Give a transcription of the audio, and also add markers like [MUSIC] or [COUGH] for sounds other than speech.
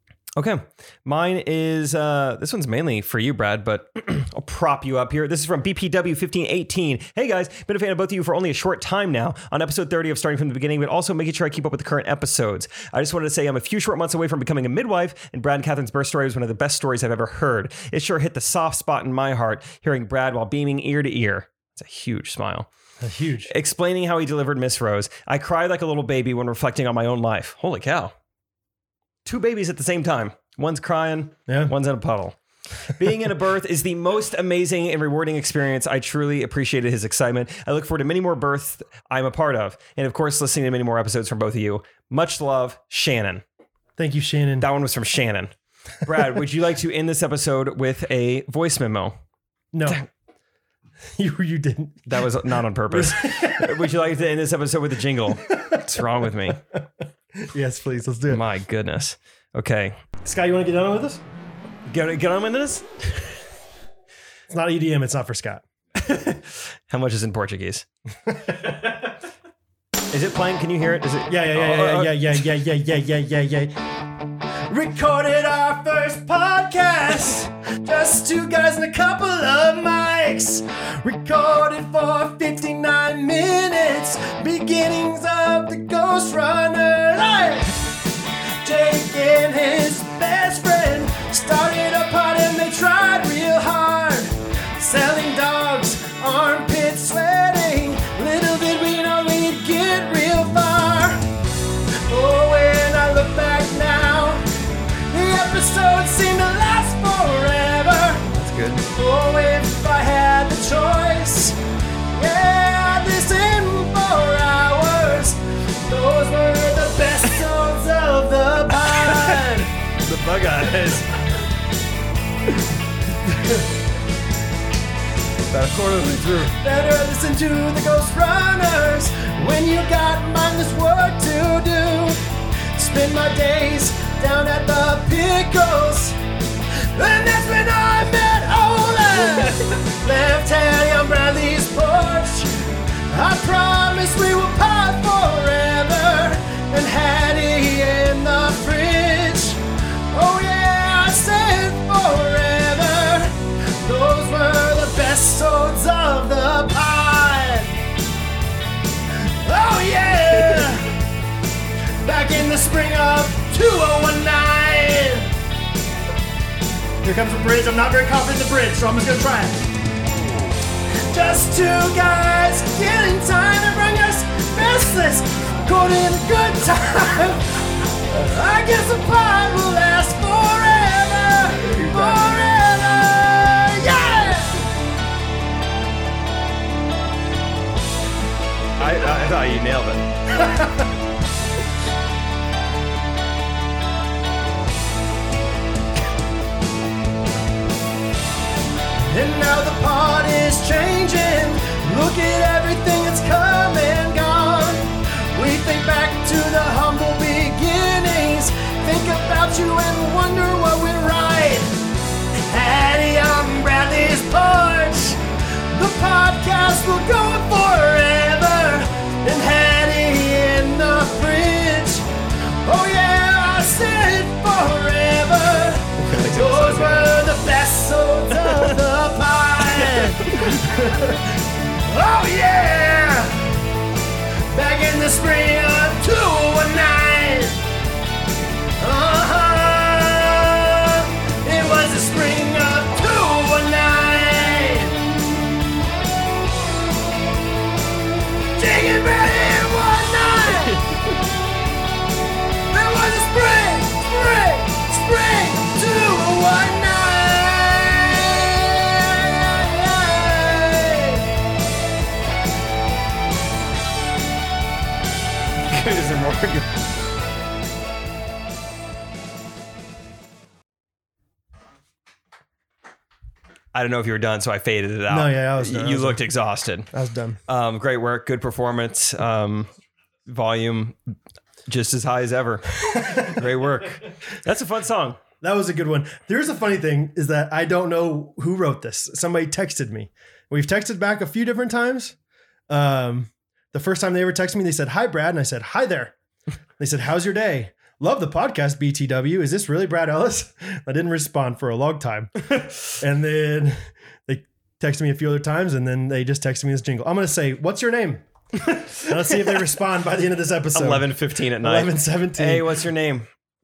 okay, mine is uh, this one's mainly for you, Brad, but [CLEARS THROAT] I'll prop you up here. This is from BPW fifteen eighteen. Hey guys, been a fan of both of you for only a short time now. On episode thirty of starting from the beginning, but also making sure I keep up with the current episodes. I just wanted to say I'm a few short months away from becoming a midwife, and Brad and Catherine's birth story was one of the best stories I've ever heard. It sure hit the soft spot in my heart hearing Brad while beaming ear to ear. It's a huge smile huge. explaining how he delivered Miss Rose. I cried like a little baby when reflecting on my own life. Holy cow. Two babies at the same time. One's crying, Yeah. one's in a puddle. Being in a birth is the most amazing and rewarding experience. I truly appreciated his excitement. I look forward to many more births I'm a part of. And of course, listening to many more episodes from both of you. Much love, Shannon. Thank you, Shannon. That one was from Shannon. Brad, would you like to end this episode with a voice memo? No. [LAUGHS] you you [LAUGHS] didn't. That was not [LAUGHS] on purpose. would you like to end this episode with a jingle? What's wrong with me? Yes, please. Let's do it. My goodness. Okay. Sky, you want to get on with us? Get, get on with this? It's not EDM. It's not for Scott. [LAUGHS] How much is in Portuguese? is it playing? Can you hear it? Is it? Oh, Yeah, yeah, yeah, yeah, yeah, yeah, yeah, yeah, yeah, yeah, yeah, yeah. Recorded our first podcast. Just two guys and a couple of mics. Recorded for 59 minutes. Beginnings of the Ghost Runner life. Jake and his best friend started a pod and they tried real hard. Selling dogs, armpit sweating. Little did we know we'd get real far. Oh, when I look back now, the episodes seem to last forever. That's good. Oh, if I had the choice, yeah, I'd listen for hours. Those were the best [LAUGHS] songs of the pod. The bug eyes. About a quarter of the way through. Better listen to the Ghost Runners when you got mindless work to do. Spend my days down at the Pickles, and that's when I met Ola. Left Teddy on Bradley's porch. I promise we will pod forever, and Hattie in the fridge. Oh yeah, I said forever. Those were the best sods of the pod. Oh yeah! [LAUGHS] Back in the spring of 2019. Here comes the bridge. I'm not very confident in the bridge, so I'm just gonna try it. Just two guys killing time that bring us restless, good in a good time. [LAUGHS] I guess the pod will last forever, forever, yeah! I, I thought you nailed [LAUGHS] it. And now the pod is changing. Look at everything that's come and gone. We think back to the humble beginnings. Think about you and wonder what went right. Hattie on Bradley's porch. The podcast will go forever. And Hattie in the fridge. Oh yeah, I said forever. Those were the best souls of the pie. oh yeah! Back in the spring of 2009. Uh-huh. It was the spring of 2009. Digging back in one night. There was a spring, spring, spring to one night. Is there more? I don't know if you were done, so I faded it out. No, yeah, I was You- done. I you was looked exhausted. I was done. Um, great work, good performance, um, volume just as high as [LAUGHS] ever. great work. That's a fun song. That was a good one. There's a funny thing is that I don't know who wrote this. Somebody texted me. We've texted back a few different times. Um, the first time they ever texted me, they said, Hi, Brad. And I said, Hi there. They said, How's your day? Love the podcast, BTW. Is this really Brad Ellis? [LAUGHS] I didn't respond for a long [LAUGHS] time. and then they texted me a few other times and then they just texted me this jingle. I'm going to say, What's your name? and let's see [LAUGHS] if they respond by the end of this episode. Eleven fifteen at night. 11 17. Hey, what's your name?